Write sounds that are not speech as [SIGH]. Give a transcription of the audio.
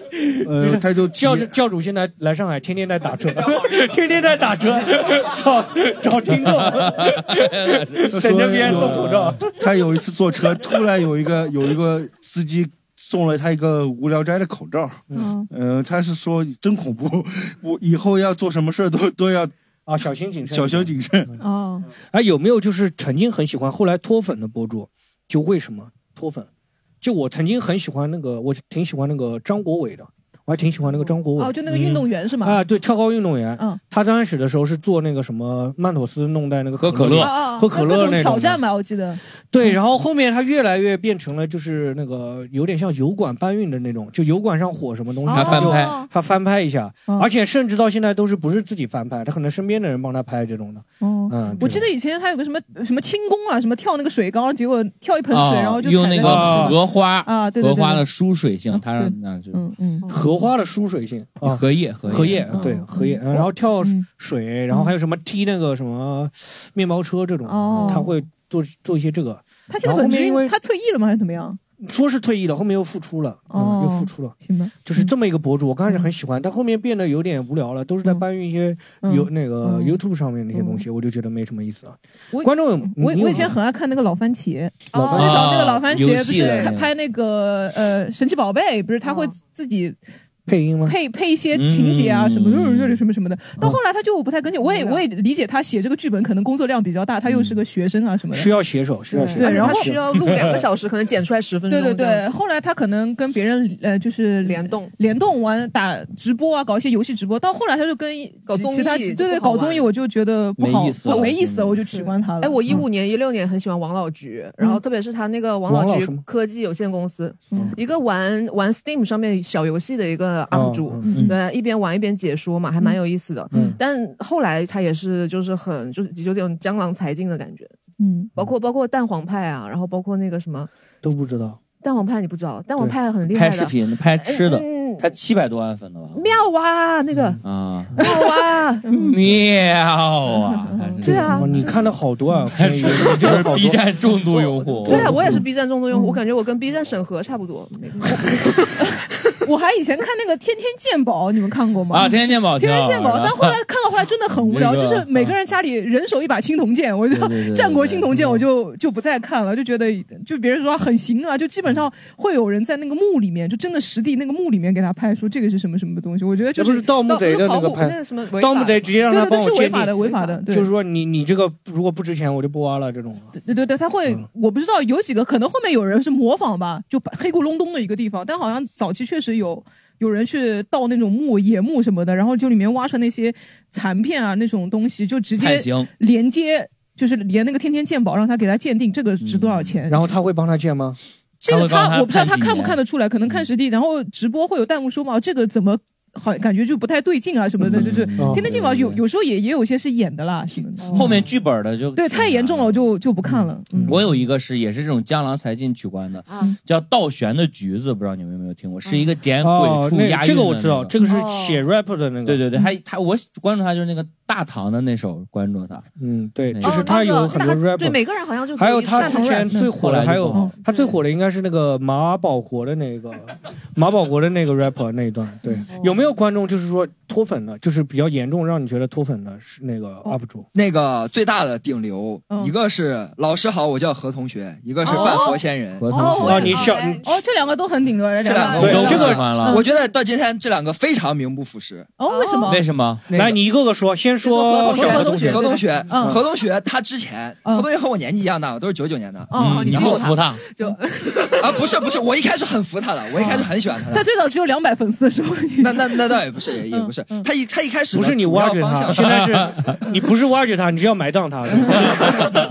就是他就教主教主现在来上海，天天在打车， [LAUGHS] 天天在打 [LAUGHS] 车，找找听众， [LAUGHS] 在那边送口罩。他有一次坐车，突然有一个 [LAUGHS] 有一个司机送了他一个无聊斋的口罩，嗯嗯、他是说真恐怖， [LAUGHS] 我以后要做什么事儿都 [LAUGHS] 都要啊小心谨慎小心谨慎。哦，哎，有没有就是曾经很喜欢，后来脱粉的博主？就为什么脱粉？就我曾经很喜欢那个，我挺喜欢那个张国伟的，我还挺喜欢那个张国伟。哦，就那个运动员是吗？啊，对，跳高运动员。嗯，他刚开始的时候是做那个什么曼妥思弄在那个里哦哦喝可那乐各种那挑种的。战吧，我记得。对，然后后面他越来越变成了就是那个有点像油管搬运的那种，就油管上火什么哦东西，他翻就拍，他翻拍一下，嗯而且甚至到现在都是不是自己翻拍，他可能身边的人帮他拍这种的。哦，嗯，我记得以前他有个什么什么轻功啊，什么跳那个水缸，结果跳一盆水，哦啊然后就用踩那在个上面荷花啊，对对荷对，花对的疏水性，它让那就嗯嗯，荷花的疏水性啊，荷叶荷叶叶嗯对荷叶，然后跳嗯水，然后还有什么踢那个什么面包车这种哦，他会做做一些这个。他现在然后后很面因为他退役了吗？还是怎么样？说是退役了，后面又复出了，嗯，哦嗯又复出了，行吧，就是这么一个博主，我刚开始很喜欢，但后面变得有点无聊了，都是在搬运一些嗯有那个嗯 YouTube 上面那些东西，我就觉得没什么意思了。啊我观众有，我你有我以前很爱看那个老番茄，老番茄最早那个老番茄啊游不戏哎是的看那个拍那个呃神奇宝贝，不是他会自己哦配音吗？哦配配一些情节啊嗯什么就是这里什么什么的。到后来他就不太跟进，我也我也理解他写这个剧本可能工作量比较大，他又是个学生啊什么的。嗯需要写手，需要写手，对，然后是时，可能剪出来十分钟对对这对，样后来他可能跟别人呃，就是联动联动完打直播啊，搞一些游戏直播。到后来他就跟搞其综艺其他对对就不好搞玩综艺，我就觉得不好，没意思了我没意思，我就取关他了。嗯哎，我一五年、一六年很喜欢王老菊，然后特别是他那个王王老老菊什么科技有限公司，嗯一个玩玩 Steam 上面小游戏的一个 UP 主哦嗯，对，一边玩一边解说嘛，还蛮有意思的嗯。但后来他也是就是很就是有点江郎才尽的感觉，嗯，包括包括蛋黄派啊，然后包括那个什么都不知道。蛋黄派你不知道，蛋黄派很厉害拍的，视频、拍吃哎的嗯，他七百多万粉的吧？妙啊，那个嗯啊，[LAUGHS] 妙啊， [LAUGHS] 妙啊！对啊，你看的好多 [LAUGHS] 啊，你就是 B 站重度用户。对啊，我也是 B 站中的用户，我感觉我跟 B 站审核差不多。 [LAUGHS] 我还以前看那个《天天鉴宝》，你们看过吗？啊天天鉴宝天天鉴挺好宝玩》，的但后来看到后来真的很无聊，这就个是每个人家里人手一把青铜剑，我就对对对对战国青铜剑，我就就不再看了，就觉得就别人说很行啊，就基本上会有人在那个墓里面，就真的实地那个墓里面给他拍说这个是什么什么东西，我觉得就这不是盗墓贼的那个拍那什么，盗墓贼直接让他帮我对对对鉴是违定法的，违法的，对就是说你你这个如果不值钱，我就不挖了这种。对对对，他会，我不知道有几个可能后面有人是模仿吧，就把黑咕隆咚的一个地方，但好像早期确实有有人去盗那种墓、野墓什么的，然后就里面挖出来那些残片啊那种东西，就直接太行连接，就是连那个天天鉴宝，让他给他鉴定这个值多少钱。然后他会帮他鉴吗？这个他我不知道他看不看得得出来，可能看实地，然后直播会有弹幕说嘛，这个怎么？好，感觉就不太对劲啊什么的，就是嗯天天鉴宝有有时候也也有些是演的啦什么的。后面剧本的就对，太严重了，我就就不看了。嗯我有一个是也是这种江郎才尽取关的，啊叫道玄的橘子，不知道你们有没有听过？是一嗯个捡鬼哦，畜那押韵这的个我知道，那这个是哦哦写 rap 的那个。对对对，他他我关注他就是那个大唐的那首关注他，嗯对，那个就是他有很多 rap。对每个人好像就还有他之前最火的，还后来就不有好他最火的应该是那个马保国的那个马保国的那个 rapper 那一段。对，哦有没有观众就是说脱粉的，就是比较严重让你觉得脱粉的是那哦个 UP 主？ [LAUGHS] 那个最大的顶流，嗯一个是老师好，我叫何同学，一个是万佛仙人。何哦，我也你好小哎哦，这两个都很顶着，这两个对我这个喜欢了嗯我觉得到今天这两个非常名不副实。哦，为什么？什么？来，你一个个说，先何说同学，小学，何同学，嗯何同学，他之前，何同学和我年纪一样大，我都是九九年的。嗯哦嗯你然不后服他就啊，不是不是，我一开始很服他的，我一开始很喜欢他在的。最早只有两百粉丝的时候，那那那倒也不是，也也不是，嗯他一他一开始不的是你主要挖掘方他，向现在 [LAUGHS] 是你不是挖掘他，你是要埋葬他。